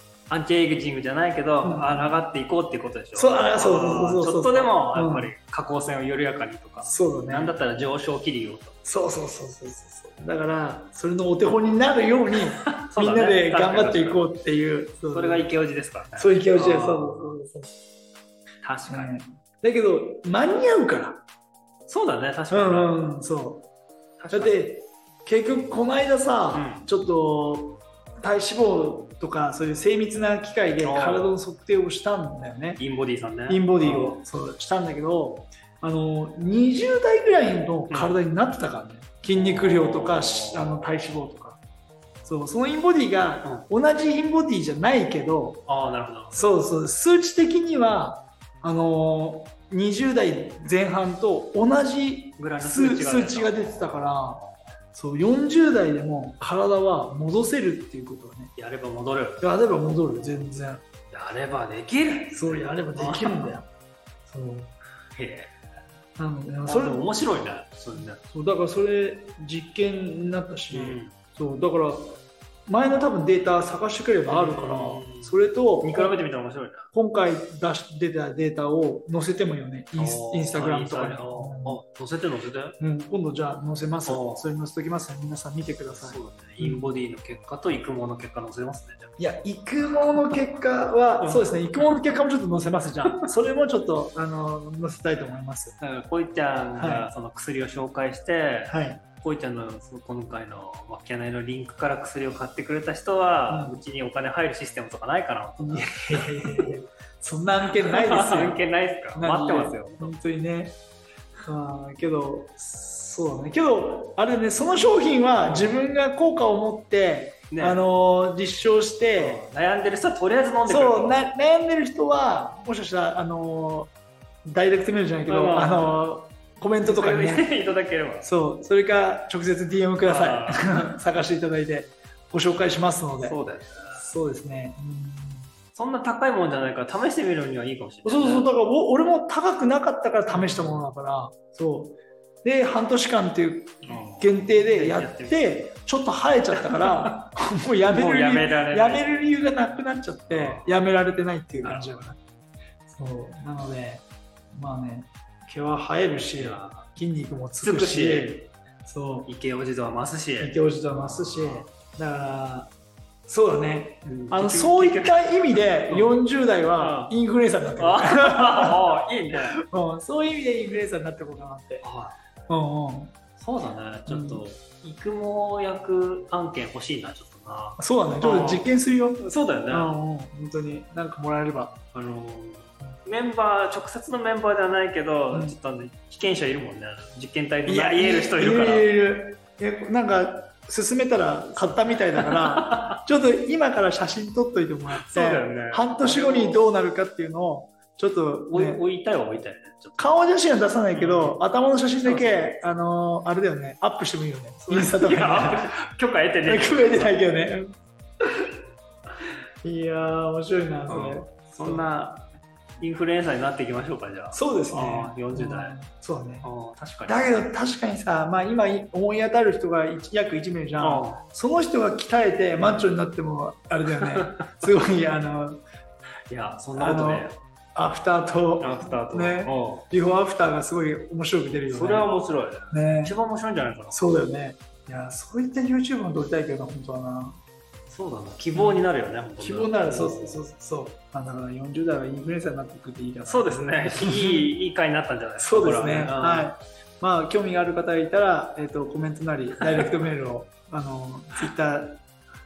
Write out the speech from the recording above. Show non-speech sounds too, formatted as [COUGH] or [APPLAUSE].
アンチエイジングじゃないけど、うんあ抗っていこうっていうことでしょそうあそうそうそうそうちょっとでもやっぱり下降線を緩やかにとか、そうだなんねだ。ったら上昇気流をとそうそうそうそうそう。だから、それのお手本になるように、みんなで頑張っていこうっていう。そううそれが池オジですからねそういう気持ちで、あーそうそうそうそう。確かに、だけど間に合うからそうだね確かに、うんうんそうだって結局この間さ、うんちょっと体脂肪とかそういう精密な機械であー体の測定をしたんだよねインボディさんねインボディをそうしたんだけどあの20代ぐらいの体になってたからね、筋肉量とかしあの体脂肪とかそうそのインボディが同じインボディじゃないけどああなるほどそうそう数値的にはあの20代前半と同じぐらいの数数数値値がが出てたからそう40代でも体は戻せるっていうことはねやれば戻るやれば戻る全然やればできるそうやればできるんだよ [LAUGHS] そう [LAUGHS] へえなのでそそれれ面白いねそれねそうだからそれ実験になったし、うんそうだから前の多分データ探してくればあるから、うんそれと見比べてみたら面白いね今回出し出たデータを載せてもいいよねインスインスタグラムとかにああ載せて載せてうん、今度じゃあ載せますおうそれ載せときますね皆さん見てくださいそうだねインボディの結果と育毛の結果載せますねじゃいや育毛の結果は、うんそうですね育毛の結果もちょっと載せますじゃ [LAUGHS] あそれもちょっとあの載せたいと思いますあだからこいちゃんはがその薬を紹介してはいこいちゃんのその今回のわけないのリンクから薬を買ってくれた人はううちにお金入るシステムとかないかなそんな案件ないです [LAUGHS] よ [LAUGHS] 案件ないですか何待っでてますよ本当にねあーけどそうだねけどあれねその商品は自分が効果を持って、ねあのー実証して、悩んでる人はとりあえず飲んでくれそうな悩んでる人はもしかしたらあのーダイレクトメールじゃないけど、うんあのーコメントとかにねそれ [LAUGHS] でいただければそう、それか直接 DM ください。 [LAUGHS] 探していただいてご紹介しますので。そうそうだよねですね。そんな高いもんじゃないから試してみるにはいいかもしれうんないそね、うそう、だからお俺も高くなかったから試したものだから、そう。で、半年間っていううん限定でややっ、っててみちょっと生えちゃった [LAUGHS] から、もうやめもうるや理め由られやないめる理由がなくなっちゃって、やめられてないっていう感じだから。そう、なので、まあね、毛は生えるし、筋肉もつつくくし、しそう。池おじとは増すし池王子とはますしだからそうだねうんあのそういった意味でうん40代はうインフルエンサーに [LAUGHS] なってああいいねる、うん、そういう意味でインフルエンサーになってこうかなって、あうんうん、そうだねちょっと育毛薬案件欲しいなちょっとなそうだねちょっと実験するよ、うんうん、そうだよねあ本当になんかもらえればのメンバー直接のメンバーではないけど、うんちょっとあの被験者いるもんね実験体となり得る人いるからいるいるいるいやなんか勧めたら買ったみたいだから [LAUGHS] ちょっと今から写真撮っといてもらってそうだよね半年後にどうなるかっていうのをちょっと、おいね、置いたいは置いたいねちょっと顔写真は出さないけど、頭の写真だそうそうけ、あのーあれだよね、アップしてもいいよね。インスタとい [LAUGHS] やか許可得てに、ねね。組めてないけ [LAUGHS] どね。いやー、面白いな、それ。そんなインフルエンサーになっていきましょうかじゃあそうですねあ。ー40代うん。そうだね。ああ確かだにけど確かにさ、まあ、今思い当たる人が一約1名じゃん、あその人が鍛えてマッチョになってもあれだよ [LAUGHS] ねすごいあのいやそんなことねアフターとアフターとねうビフォーアフターがすごい面白く出るんよねそれは面白いね一番面白いんじゃないかなそうだよね。いや、そういった YouTube も撮りたいけどな、本当はな。そうだな希望になるよね本当に希望なら、そうそうそうそう。まあ、だから40代はインフルエンサーになってくっていいかな。そうです [LAUGHS] ね [LAUGHS] いいいい回になったんじゃないそうですね。これははい。まあ、興味がある方がいたら、えっ、と、コメントな [LAUGHS] り、ダイレクトメールを、あの、ツイッター、